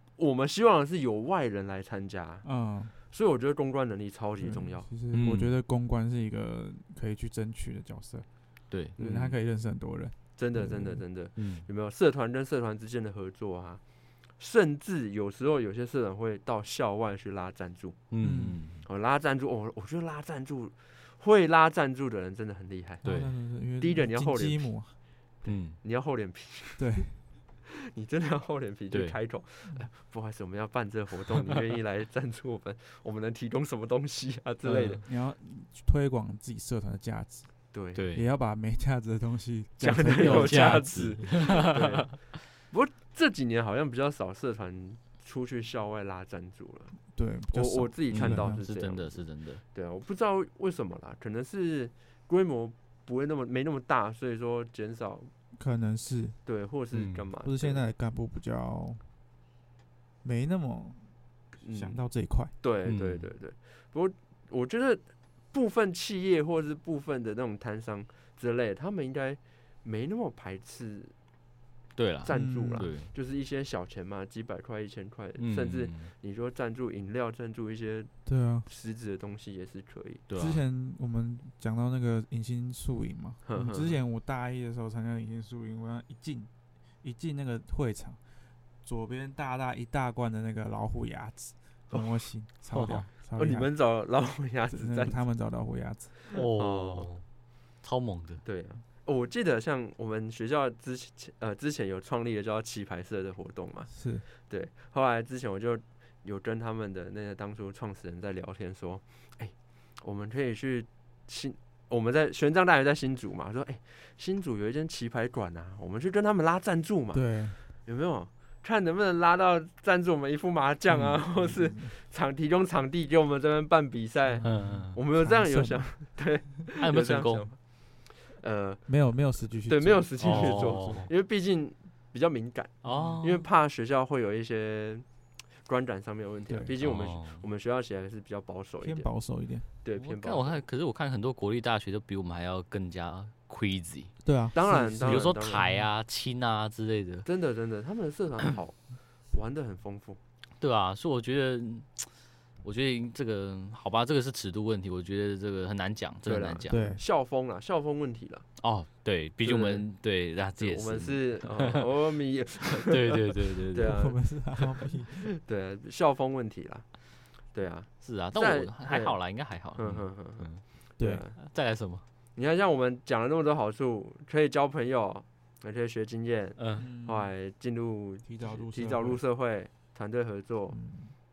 我们希望是有外人来参加，嗯，所以我觉得公关能力超级对重要。其实我嗯觉得公关是一个可以去争取的角色，对，对，他可以以认识很多人。真的对真的对真的嗯，有没有社团跟社团之间的合作啊？甚至有时候有些社团会到校外去拉赞助，嗯，哦，拉赞助，哦，我觉得拉赞助会拉赞助的人真的很厉害，对然后那啊就是因为第一个你要金厚脸鸡皮母，啊嗯，你要厚脸皮， 对，你真的要厚脸皮去对开口，哎不好意思，我们要办这个活动，你愿意来赞助我们？我们能提供什么东西啊之类的？嗯你要推广自己社团的价值，对，也对，要把没价值的东西 讲成得有价价 值。对不过这几年好像比较少社团出去校外拉赞助了，对，比较我少嗯我自己基看本到上是是这样真的，是真的，对啊，我不知道为什么啦，可能是规模不会那么没那么大，所以说减少可能是，对，或是嗯干嘛的？或是现在的干部比较没那么嗯想到这一块。对对嗯对对，不过我觉得部分企业或是部分的那种摊商之类的，他们应该没那么排斥对啦，赞助啦，嗯啊对，就是一些小钱嘛，几百块、一千块，甚嗯至嗯你说赞助饮料、赞助一些对啊，实质的东西也是可以。对啊之前我们讲到那个迎新宿营嘛， 呵呵之前我大一的时候参加迎新宿营，我要一进一进那个会场，左边大大一大罐的那个老虎牙子哦模型，超屌，超哦，厉你害们找老虎牙对子嗯那个 赞助，他们找老虎牙子，哦，超猛的，对啊。哦我记得像我们学校之前呃之前有创立的叫棋牌社的活动嘛，是对，后来之前我就有跟他们的那个当初创始人在聊天，说，哎、我们可以去新，我们在玄奘大学在新竹嘛，说，哎、新竹有一间棋牌馆啊，我们去跟他们拉赞助嘛，对，有没有？看能不能拉到赞助我们一副麻将啊， 嗯或是嗯场提供场地给我们这边办比赛。嗯，我们有这样常有胜想，他有没有这成样功想？法？呃，没有没有实际去对，做没有实际去做，哦因为毕竟比较敏感，哦，因为怕学校会有一些观感上面的问题啊。对毕竟我们哦我们学校其实还是比较保守一偏点，保守一点，对我偏看保我守。看，可是我看很多国立大学都比我们还要更加 crazy，对啊，当是然是当比如然说台啊、亲啊之类的，真的真的，他们的社 团好，玩的很丰富。对啊，所以我觉得，我觉得这个好吧，这个是尺度问题，我觉得这个很难讲，真的 很对啦难讲。对校风啦，校风问题啦，哦，对，毕竟我们对，那这也对我们是，是 呃我们也对对对对对啊我们是 R B，对啊校风问题啦，对啊，是啊，但在我还好啦，应该还好。嗯嗯哼哼，嗯，对对啊，再来什么？你看像我们讲了那么多好处，可以交朋友，还可以学经验，嗯，后来进入提早入提社早入会社会，团队合作，嗯